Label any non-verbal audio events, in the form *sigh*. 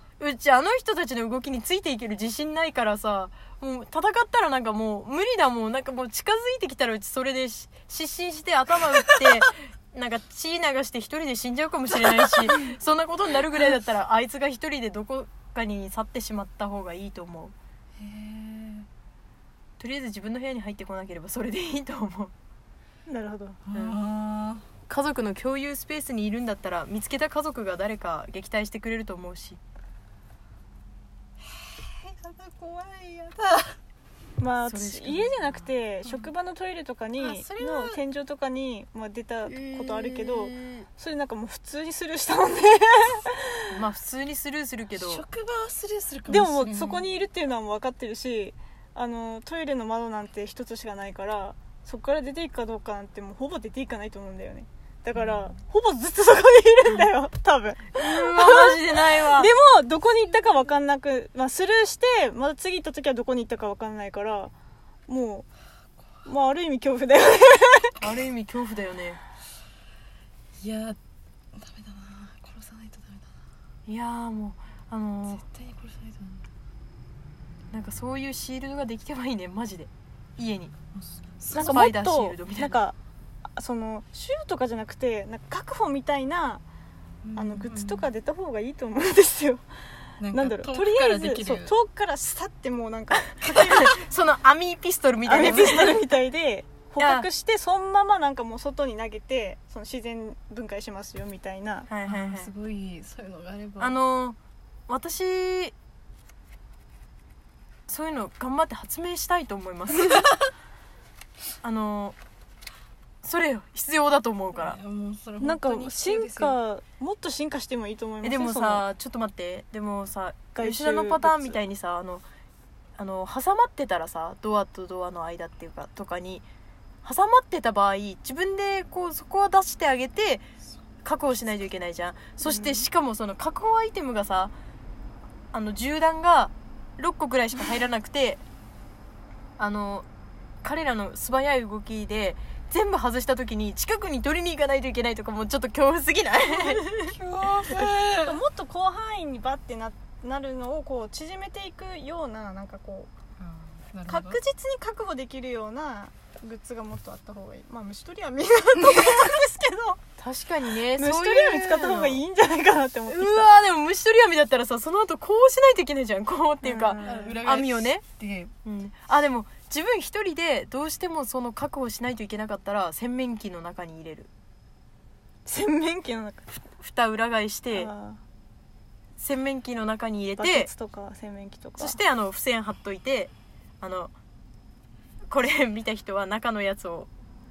ううちあの人たちの動きについていける自信ないからさもう戦ったらなんかもう無理だもんなんかもう近づいてきたらうちそれでし失神して頭打って *laughs* なんか血流して一人で死んじゃうかもしれないしそんなことになるぐらいだったらあいつが一人でどこかに去ってしまった方がいいと思うへえとりあえず自分の部屋に入ってこなければそれでいいと思うなるほどあ *laughs* 家族の共有スペースにいるんだったら見つけた家族が誰か撃退してくれると思うしー怖いやまあそれし私かない家じゃなくて職場のトイレとかにあそれはの天井とかに、まあ、出たことあるけど、えそれなんかもう普通にスルーしたもんねまあ普通にスルーするけーど *laughs* 職場はスルーするかもしでれなもいもうそこにいるっていうのはもう分かってるしあのトイレの窓なんて一つしかないからそこから出ていくかどうかなんてもうほぼ出ていかないと思うんだよねだから、ほぼずっとそこにいるんだよ *laughs* 多分うわマジでないわでもどこに行ったか分かんなく、まあ、スルーしてまた次行った時はどこに行ったか分かんないからもう、まあ、ある意味恐怖だよねある意味恐怖だよねいやーダメだな殺さないとダメだいやーもうあなの絶対に殺さないとダメだーなんかそういうシールドができてばいいねマジで家にななんスかもパっイダーシールドとみたないんなかそのシューとかじゃなくてなんか確保みたいなあのグッズとか出た方がいいと思うんですよなんなんだろうとりあえずそう遠くからさってもうなんかその網ピストルみたアいなメやつピストルみたいで捕獲してそのままなんかもう外に投げてその自然分解しますよみたいなはいはいはいすごいそういうのがあればあのー私そういうの頑張って発明したいと思いますあのーそれ必要だと思うからいやもうそれなんか本当に必要進ですよ化もっと進化してもいいと思いますえでよもそのさちょっと待ってでもさ外周吉田のパターンみたいにさあのあの挟まってたらさドアとドアの間っていうかとかに挟まってた場合自分でこうそこは出してあげて確保しないといけないじゃんそしてしかもその確保アイテムがさあの銃弾が6個くらいしか入らなくてあの彼らの素早い動きで全部外した時に近くに取りに行かないといけないとかもうちょっと恐怖すぎないもっと広範囲にバッてななるのをこう縮めていくようななんかこううんなるほど確実に確保できるようなグッズがもっとあった方がいいまあ虫取り網がですけど確かにね虫そう取いうり網使った方がいいんじゃないかなって思ってきうたわーでも虫取り網だったらさその後こうしないといけないじゃんこうっていうか、うんあの裏返網をね、してうんあでも自分一人でどうしてもその確保しないといけなかったら洗面器の中に入れる洗面器の中蓋裏返してあ洗面器の中に入ーれバケてツとか洗面器とかそしてあの付箋貼っといてあのこれ見た人は中のやつを